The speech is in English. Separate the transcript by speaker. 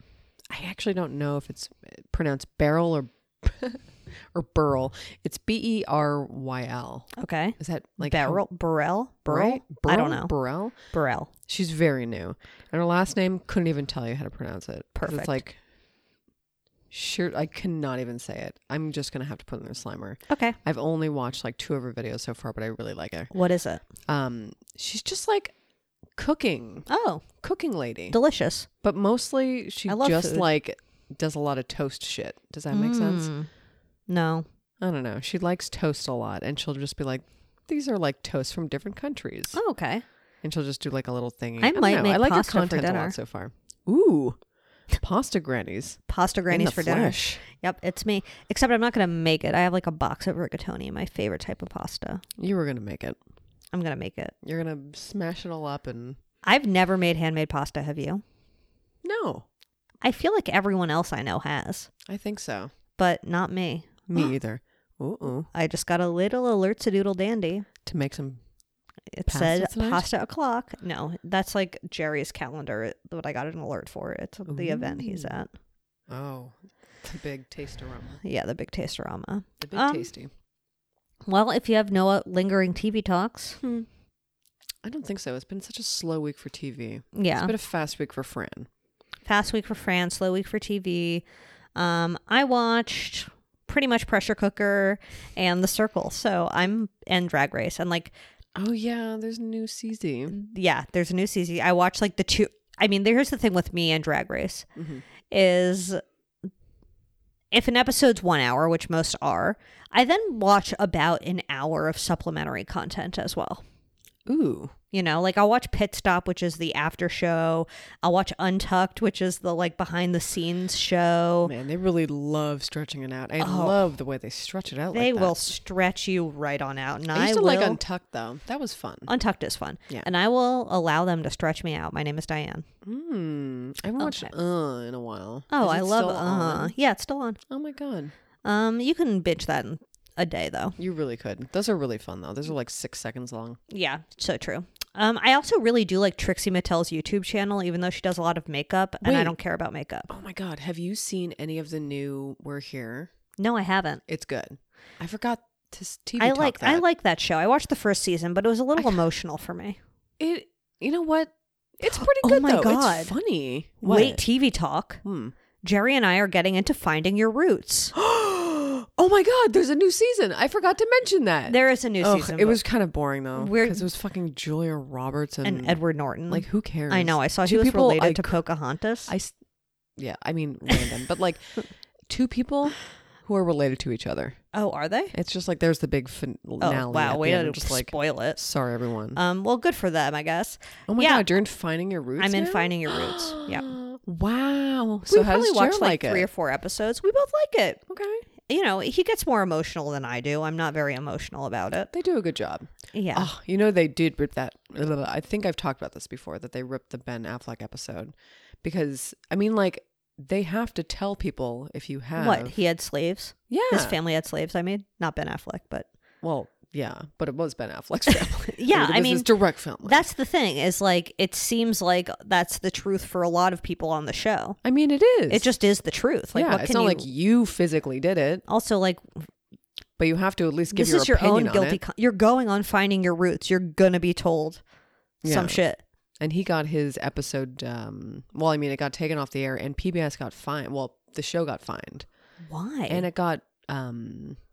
Speaker 1: I actually don't know if it's pronounced Beryl or or Burl. It's B E R Y L.
Speaker 2: Okay.
Speaker 1: Is that like how-
Speaker 2: Beryl, Burrell, Burrell.
Speaker 1: right?
Speaker 2: I don't know.
Speaker 1: Burrell.
Speaker 2: Burrell.
Speaker 1: She's very new, and her last name couldn't even tell you how to pronounce it. 'cause
Speaker 2: Perfect.
Speaker 1: It's like sure I cannot even say it. I'm just gonna have to put in the slimer.
Speaker 2: Okay.
Speaker 1: I've only watched like two of her videos so far, but I really like her.
Speaker 2: What is it?
Speaker 1: Um, she's just like cooking,
Speaker 2: Oh,
Speaker 1: cooking lady.
Speaker 2: delicious.
Speaker 1: But mostly she
Speaker 2: I love
Speaker 1: just
Speaker 2: food.
Speaker 1: like does a lot of toast shit. Does that make sense?
Speaker 2: Mm. No.
Speaker 1: I don't know. She likes toast a lot and she'll just be like, these are like toasts from different countries.
Speaker 2: Oh, okay.
Speaker 1: and she'll just do like a little thingy.
Speaker 2: I
Speaker 1: don't
Speaker 2: might
Speaker 1: know.
Speaker 2: make
Speaker 1: I like
Speaker 2: pasta for
Speaker 1: your content a
Speaker 2: dinner.
Speaker 1: lot so far. Ooh, pasta grannies.
Speaker 2: Pasta grannies
Speaker 1: the
Speaker 2: for
Speaker 1: flesh.
Speaker 2: dinner. Yep, it's me. Except I'm not gonna make it. I have like a box of rigatoni, my favorite type of pasta.
Speaker 1: You were gonna make it.
Speaker 2: I'm gonna make it.
Speaker 1: You're gonna smash it all up and
Speaker 2: I've never made handmade pasta. Have you?
Speaker 1: no,
Speaker 2: I feel like everyone else I know has,
Speaker 1: I think so.
Speaker 2: but not me.
Speaker 1: Me either. Ooh,
Speaker 2: I just got a little alert to doodle dandy.
Speaker 1: to make some.
Speaker 2: It
Speaker 1: Pasta
Speaker 2: said
Speaker 1: tonight?
Speaker 2: pasta o'clock. No, that's like Jerry's calendar. What I got an alert for. It's the event he's at.
Speaker 1: Oh, the big tasterama.
Speaker 2: Yeah, the big tastorama.
Speaker 1: The big
Speaker 2: Um,
Speaker 1: tasty.
Speaker 2: Well, if you have no uh, lingering TV talks,
Speaker 1: Hmm, I don't think so. It's been such a slow week for TV.
Speaker 2: Yeah.
Speaker 1: It's been a fast week for Fran.
Speaker 2: fast week for France, slow week for TV. Um, I watched pretty much Pressure Cooker and The Circle. So I'm and Drag Race and like
Speaker 1: Oh yeah, there's a new season.
Speaker 2: yeah, there's a new season. I watched like the two. I mean, here's the thing with me and Drag Race
Speaker 1: Mm-hmm.
Speaker 2: is if an episode's one hour, which most are, I then watch about an hour of supplementary content as well.
Speaker 1: Ooh.
Speaker 2: You know, like I'll watch Pit Stop, which is the after show. I'll watch Untucked, which is the like behind the scenes show.
Speaker 1: Man, they really love stretching it out. I
Speaker 2: Oh.
Speaker 1: love the way they stretch it out.
Speaker 2: they
Speaker 1: like that.
Speaker 2: will stretch you right on out, and I,
Speaker 1: I used to
Speaker 2: will.
Speaker 1: like Untucked though. That was fun.
Speaker 2: Untucked is fun,
Speaker 1: Yeah.
Speaker 2: and I will allow them to stretch me out. My name is Diane.
Speaker 1: Mm, I haven't watched
Speaker 2: Okay.
Speaker 1: Uh in a while.
Speaker 2: Oh,
Speaker 1: Is
Speaker 2: I
Speaker 1: it
Speaker 2: love.
Speaker 1: still
Speaker 2: Uh,
Speaker 1: on?
Speaker 2: yeah, it's still on.
Speaker 1: Oh my god,
Speaker 2: Um, you can binge that in a day though.
Speaker 1: you really could. Those are really fun though. Those are like six seconds long.
Speaker 2: Yeah, so true. Um, I also really do like Trixie Mattel's YouTube channel, even though she does a lot of makeup, and I
Speaker 1: Wait.
Speaker 2: don't care about makeup.
Speaker 1: Oh my god, have you seen any of the new We're Here?
Speaker 2: No, I haven't.
Speaker 1: It's good. I forgot to s- TV.
Speaker 2: I
Speaker 1: talk
Speaker 2: like I
Speaker 1: that.
Speaker 2: like that show. I watched the first season, but it was a little emotional for me.
Speaker 1: it. You know what? It's pretty
Speaker 2: Oh
Speaker 1: good
Speaker 2: my
Speaker 1: though. It's
Speaker 2: God.
Speaker 1: funny.
Speaker 2: Wait, TV talk.
Speaker 1: Hmm.
Speaker 2: Jerry and I are getting into finding your roots.
Speaker 1: oh my god, there's a new season. I forgot to mention that.
Speaker 2: There is a new
Speaker 1: Ugh,
Speaker 2: season.
Speaker 1: It
Speaker 2: but-
Speaker 1: was kind of boring though,
Speaker 2: We're-
Speaker 1: because it was fucking Julia Roberts and,
Speaker 2: and Edward Norton.
Speaker 1: Like, who cares?
Speaker 2: I know. I saw he
Speaker 1: Two
Speaker 2: was
Speaker 1: people
Speaker 2: related
Speaker 1: I
Speaker 2: to
Speaker 1: cou-
Speaker 2: Pocahontas.
Speaker 1: I, s- yeah, I mean random, but like two people who are related to each other.
Speaker 2: oh, are they?
Speaker 1: It's just like there's the big finale.
Speaker 2: Oh, wow.
Speaker 1: at
Speaker 2: Way
Speaker 1: the end.
Speaker 2: to
Speaker 1: I'm just like
Speaker 2: spoil it.
Speaker 1: sorry everyone.
Speaker 2: Um, well, good for them, I guess.
Speaker 1: oh my
Speaker 2: yeah.
Speaker 1: god, you're in Finding Your Roots.
Speaker 2: I'm in
Speaker 1: now?
Speaker 2: Finding Your Roots. Yep.
Speaker 1: Wow. So
Speaker 2: we
Speaker 1: how
Speaker 2: probably
Speaker 1: does Jer
Speaker 2: watched like,
Speaker 1: like, it?
Speaker 2: three or four episodes. We both like it.
Speaker 1: okay.
Speaker 2: You know, he gets more emotional than I do. I'm not very emotional about it.
Speaker 1: They do a good job.
Speaker 2: Yeah.
Speaker 1: Oh, you know they did rip that. I think I've talked about this before that they ripped the Ben Affleck episode because I mean like they have to tell people if you have
Speaker 2: What? He had slaves?
Speaker 1: Oh, yeah
Speaker 2: His family had slaves, I mean. Not Ben Affleck, but
Speaker 1: Well, yeah, but it was Ben Affleck's family.
Speaker 2: Yeah,
Speaker 1: it was
Speaker 2: I mean,
Speaker 1: his direct family.
Speaker 2: that's the thing, is like it seems like that's the truth for a lot of people on the show.
Speaker 1: I mean, it is.
Speaker 2: It just is the truth. Like
Speaker 1: yeah.
Speaker 2: what
Speaker 1: it's
Speaker 2: can
Speaker 1: not
Speaker 2: you
Speaker 1: like you physically did it,
Speaker 2: also like
Speaker 1: but you have to at least give
Speaker 2: this
Speaker 1: your
Speaker 2: is your own
Speaker 1: opinion on
Speaker 2: guilty
Speaker 1: it.
Speaker 2: con- you're going on finding your roots you're gonna be told some
Speaker 1: Yeah.
Speaker 2: shit
Speaker 1: and he got his episode. Um, well, I mean, it got taken off the air, and PBS got fined. Well, the show got fined,
Speaker 2: why
Speaker 1: and it got um,